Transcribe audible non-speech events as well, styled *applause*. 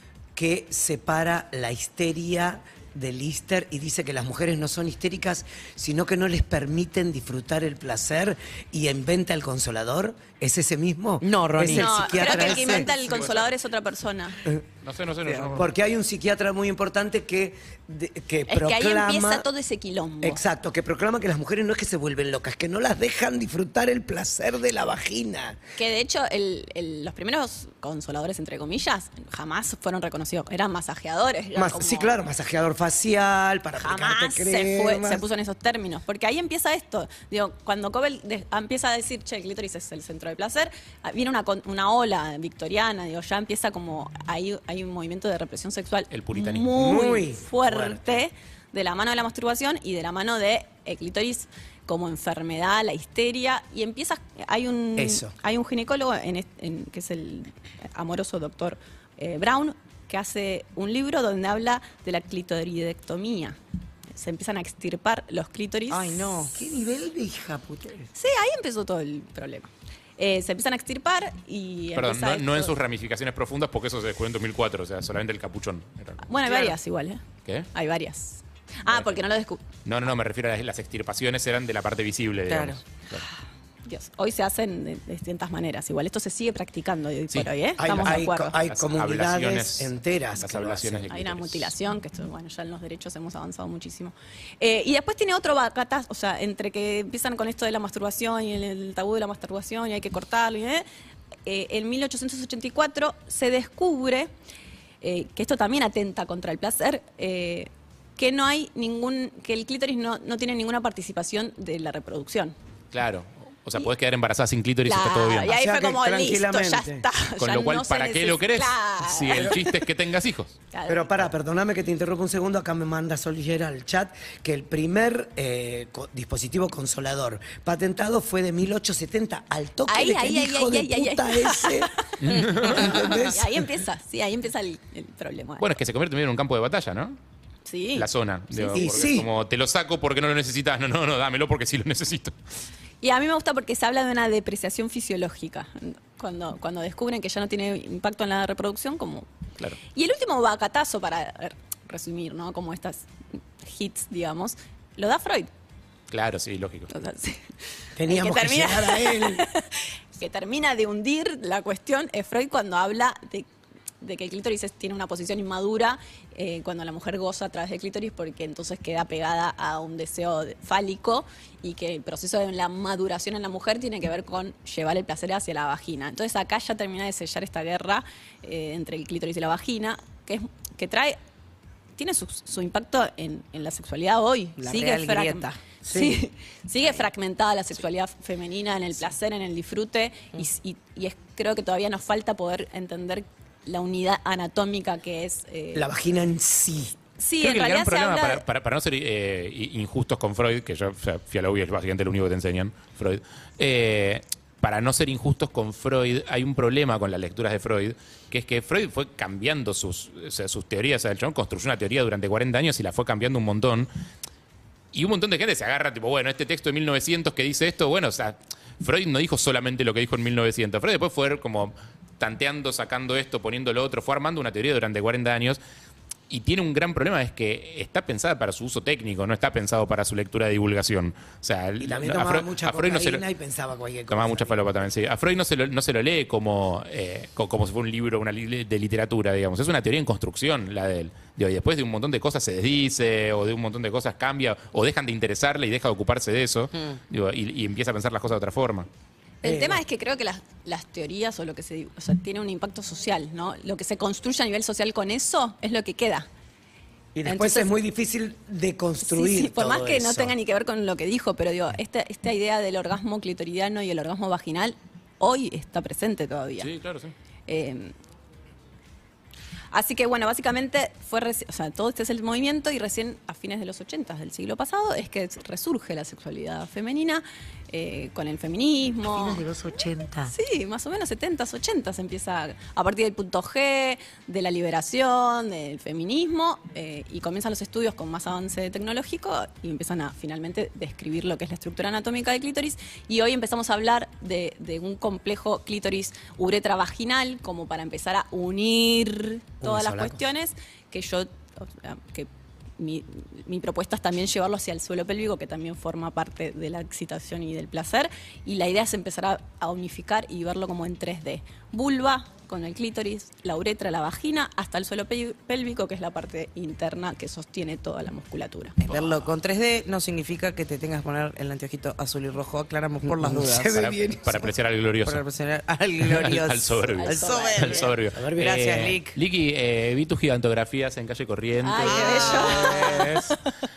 que separa la histeria del Easter y dice que las mujeres no son histéricas, sino que no les permiten disfrutar el placer y inventa el consolador. ¿Es ese mismo? No, Ronnie. Es el No, creo psiquiatra que el que ese? inventa el consolador es otra persona. No sé, no sé, no sé. no- Porque hay un psiquiatra muy importante que, de- que Es que proclama... ahí empieza todo ese quilombo. Exacto, que proclama que las mujeres no es que se vuelven locas, que no las dejan disfrutar el placer de la vagina. Que de hecho el- el- los primeros consoladores, entre comillas, jamás fueron reconocidos. Eran masajeadores. eran Mas- como- Sí, claro, masajeador facial, para Jamás aplicarte se, fue- cremas. se puso en esos términos. Porque ahí empieza esto. Digo, cuando Cobel de- empieza a decir, che, el clítoris es el centro de placer, ah, viene una, con- una ola victoriana. Digo, ya empieza como. Ahí hay un movimiento de represión sexual. El puritanismo. Muy, Muy fuerte, fuerte. De la mano de la masturbación y de la mano de el clítoris como enfermedad, la histeria. Y empiezas. Hay un. Eso. Hay un ginecólogo, en, est- en- que es el amoroso doctor eh, Brown, que hace un libro donde habla de la clitoridectomía. Se empiezan a extirpar los clítoris. Ay, no. ¿Qué nivel de hija putés? Sí, ahí empezó todo el problema. Eh, se empiezan a extirpar y. Perdón, empieza no, no en esto- sus ramificaciones profundas porque eso se descubrió en 2004, o sea, solamente el capuchón. era. Bueno, hay varias igual, ¿eh? ¿Qué? Hay varias. Ah, porque no lo descubrí. No, no, no, me refiero a las, las extirpaciones eran de la parte visible, Claro. digamos. Claro. Dios, hoy se hacen de, de distintas maneras. Igual esto se sigue practicando hoy Sí. por hoy, ¿eh? Hay, Estamos hay de co- acuerdo. hay Las comunidades ablaciones- enteras las que lo ablaciones hacen. de Hay una clítoris. mutilación, que esto, bueno, ya en los derechos hemos avanzado muchísimo. Eh, y después tiene otro bacatazo, o sea, entre que empiezan con esto de la masturbación y el, el tabú de la masturbación y hay que cortarlo, y, eh, eh, en 1884 se descubre, eh, que esto también atenta contra el placer, eh, que no hay ningún, que el clítoris no, no tiene ninguna participación de la reproducción. Claro. O sea, podés quedar embarazada sin clítoris y está todo Claro, bien. y ahí O sea fue que como, listo, ya tranquilamente. está. Con ya lo cual, no se ¿para qué lo crees? necesita. Si el chiste es que tengas hijos. Claro. Pero pará, perdóname que te interrumpa un segundo. Acá me manda Solillera al chat que el primer eh, co- dispositivo consolador patentado fue de 1870. Al toque Ahí, de que ahí, el ahí, hijo ahí, de ahí, ahí, puta ahí. ese. *laughs* ¿entendés? Ahí empieza, sí, ahí empieza el, el problema. Bueno, es que se convierte también en un campo de batalla, ¿no? sí. La zona. digo, porque sí. Y sí. es Como te lo saco porque no lo necesitas. No, no, no, dámelo porque sí lo necesito. Y a mí me gusta porque se habla de una depreciación fisiológica. Cuando, cuando descubren que ya no tiene impacto en la reproducción, como. Claro. Y el último bacatazo para a ver, resumir, ¿no? Como estas hits, digamos, lo da Freud. Claro, sí, lógico. O sea, sí. Teníamos que, termina- llegar a él. *laughs* que termina de hundir la cuestión es Freud cuando habla de, de que el clítoris es- tiene una posición inmadura eh, cuando la mujer goza a través del clítoris porque entonces queda pegada a un deseo de- fálico y que el proceso de la maduración en la mujer tiene que ver con llevar el placer hacia la vagina. Entonces acá ya termina de sellar esta guerra eh, entre el clítoris y la vagina que, es, que trae... Tiene su, su impacto en, en la sexualidad hoy. La Sigue real fragm- grieta. Sí. Sigue fragmentada la sexualidad femenina en el placer, en el disfrute, y, y- y es, creo que todavía nos falta poder entender la unidad anatómica que es. eh, La vagina en sí. sí, Creo en que el realidad gran se problema, habla. para, para- para no ser eh, i- injustos con Freud, que yo o sea, fui a la UBI, es básicamente lo único que te enseñan, Freud, eh, para no ser injustos con Freud, hay un problema con las lecturas de Freud, que es que Freud fue cambiando sus, o sea, sus teorías. O sea, el chabón construyó una teoría durante 40 años y la fue cambiando un montón. Y un montón de gente se agarra, tipo, bueno, este texto de 1900 que dice esto, bueno, o sea, Freud no dijo solamente lo que dijo en 1900. Freud después fue como tanteando, sacando esto, poniendo lo otro, fue armando una teoría durante 40 años y tiene un gran problema, es que está pensada para su uso técnico, no está pensado para su lectura de divulgación. O sea, Y también no- tomaba Freud- mucha a Freud cocaína no se lo- y pensaba cualquier cosa. Tomaba mucha falopa también, sí. A Freud no se lo, no se lo lee como, eh, co- como si fuera un libro una li- de literatura, digamos. Es una teoría en construcción la de él. Digo, y después de un montón de cosas se desdice, o de un montón de cosas cambia, o dejan de interesarle y deja de ocuparse de eso. Digo, y, y empieza a pensar las cosas de otra forma. El tema es que creo que las, las teorías o lo que se. O sea, tiene un impacto social, ¿no? Lo que se construye a nivel social con eso es lo que queda. Y después Entonces- es muy difícil de construir. Sí, sí, por todo más que no eso. tenga ni que ver con lo que dijo, pero digo, esta, esta idea del orgasmo clitoridiano y el orgasmo vaginal hoy está presente todavía. claro, sí. Eh, así que bueno, básicamente fue, reci- o sea, todo este es el movimiento y recién a fines de los 80 del siglo pasado es que resurge la sexualidad femenina eh, con el feminismo. Fines de los 80. Sí, más o menos 70, 80 se empieza a partir del punto G, de la liberación, del feminismo, eh, y comienzan los estudios con más avance tecnológico y empiezan a finalmente describir lo que es la estructura anatómica del clítoris. Y hoy empezamos a hablar de, de un complejo clítoris uretra vaginal, como para empezar a unir todas las sola cosa. cuestiones que yo. o sea, que mi, mi propuesta es también llevarlo hacia el suelo pélvico, que también forma parte de la excitación y del placer. Y la idea es empezar a, a unificar y verlo como en 3D. Vulva con el clítoris, la uretra, la vagina, hasta el suelo pel- pélvico, que es la parte interna que sostiene toda la musculatura. Verlo con 3D no significa que te tengas que poner el anteojito azul y rojo. Aclaramos por las dudas. Se ve Para, bien. para apreciar al glorioso. Para representar al al, glorioso. *laughs* al soberbio. Al soberbio. Al soberbio. Soberbio. Gracias, Eh, Lick. Licky, eh, vi tus gigantografías en calle Corrientes. Ay, qué